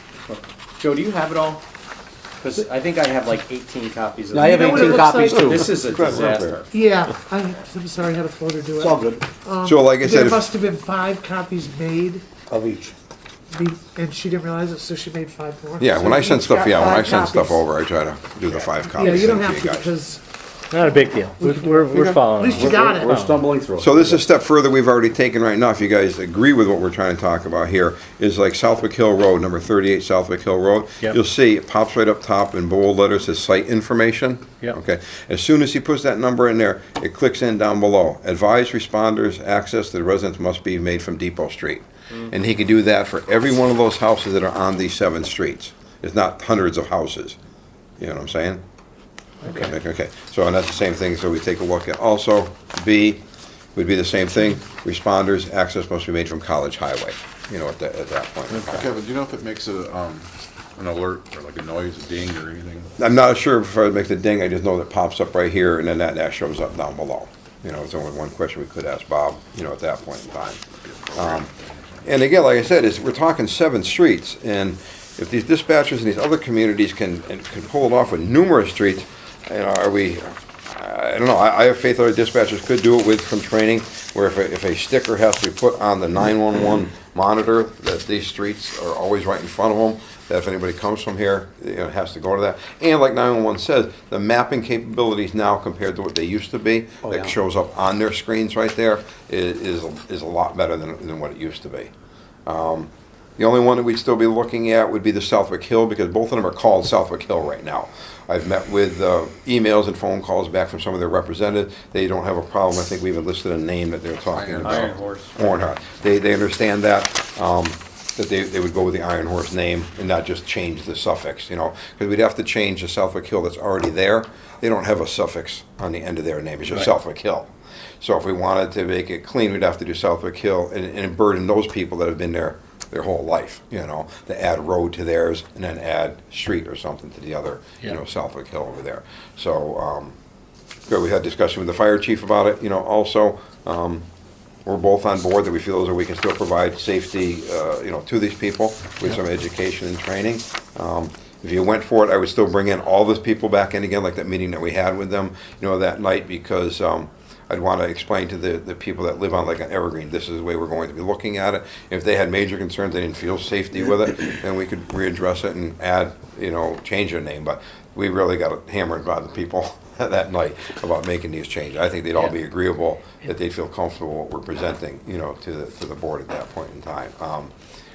Joe, do you have it all? Because I think I have like 18 copies of I have know what it 18 looks copies like? too. This is a disaster. Yeah, I- I'm sorry, I had a floater do it. It's all good, Um, So like I said, There if- must have been five copies made, of each. be- and she didn't realize it, so she made five more. yeah, So when I you've send stuff, got yeah, when I five send stuff copies. over, I try to do the five copies. Yeah, you don't thing have you to, guys. because Not a big deal. We're, we're, we're at following. least you got We're it. stumbling through. So this is a step further we've already taken right now, if you guys agree with what we're trying to talk about here, is like Southwick Hill Road, number thirty-eight Southwick Hill Road. Yep. You'll see, it pops right up top in bold letters, says site information. Yep. Okay, as soon as he puts that number in there, it clicks in down below, advise responders, access to the residents must be made from Depot Street. Mm-hmm. And he can do that for every one of those houses that are on these seven streets, it's not hundreds of houses, you know what I'm saying? Okay, okay, so, and that's the same thing, so we take a look at, also, B would be the same thing, responders, access must be made from College Highway, you know, at that, at that point. in time. Kevin, do you know if it makes a, um, an alert or like a noise, a ding or anything? I'm not sure if it makes a ding, I just know that pops up right here, and then that, that shows up down below. You know, it's only one question we could ask Bob, you know, at that point in time. Um, And again, like I said, is, we're talking seven streets, and if these dispatchers in these other communities can, and can pull it off with numerous streets, you know, are we, I don't know, I, I have faith our dispatchers could do it with some training, where if a, if a sticker has to be put on the nine-one-one monitor, that these streets are always right in front of them, that if anybody comes from here, you know, it has to go to that. And like nine-one-one says, the mapping capabilities now compared to what they used to be, Oh, that yeah. shows up on their screens right there, i- is, is a lot better than, than what it used to be. The only one that we'd still be looking at would be the Southwick Hill, because both of them are called Southwick Hill right now. I've met with uh, emails and phone calls back from some of their representatives. They don't have a problem. I think we even listed a name that they're talking about. Iron Horse. Hornhut. They, they understand that, um, that they, they would go with the Iron Horse name and not just change the suffix, you know? Because we'd have to change the Southwick Hill that's already there. They don't have a suffix on the end of their name. It's just Southwick Hill. So if we wanted to make it clean, we'd have to do Southwick Hill and, and burden those people that have been there their whole life, you know, to add road to theirs and then add street or something to the other, you Yeah. know, Southwick Hill over there. So, um, good, we had discussion with the fire chief about it, you know, also. Um, we're both on board that we feel as though we can still provide safety, uh, you know, to these people with some education and training. Um, If you went for it, I would still bring in all those people back in again, like that meeting that we had with them, you know, that night, because um, I'd want to explain to the, the people that live on like an Evergreen, this is the way we're going to be looking at it. If they had major concerns, they didn't feel safety with it, then we could readdress it and add, you know, change their name. But we really got hammered by the people that night about making these changes. I think they'd all be agreeable that they feel comfortable what we're presenting, you know, to the, to the board at that point in time. Um,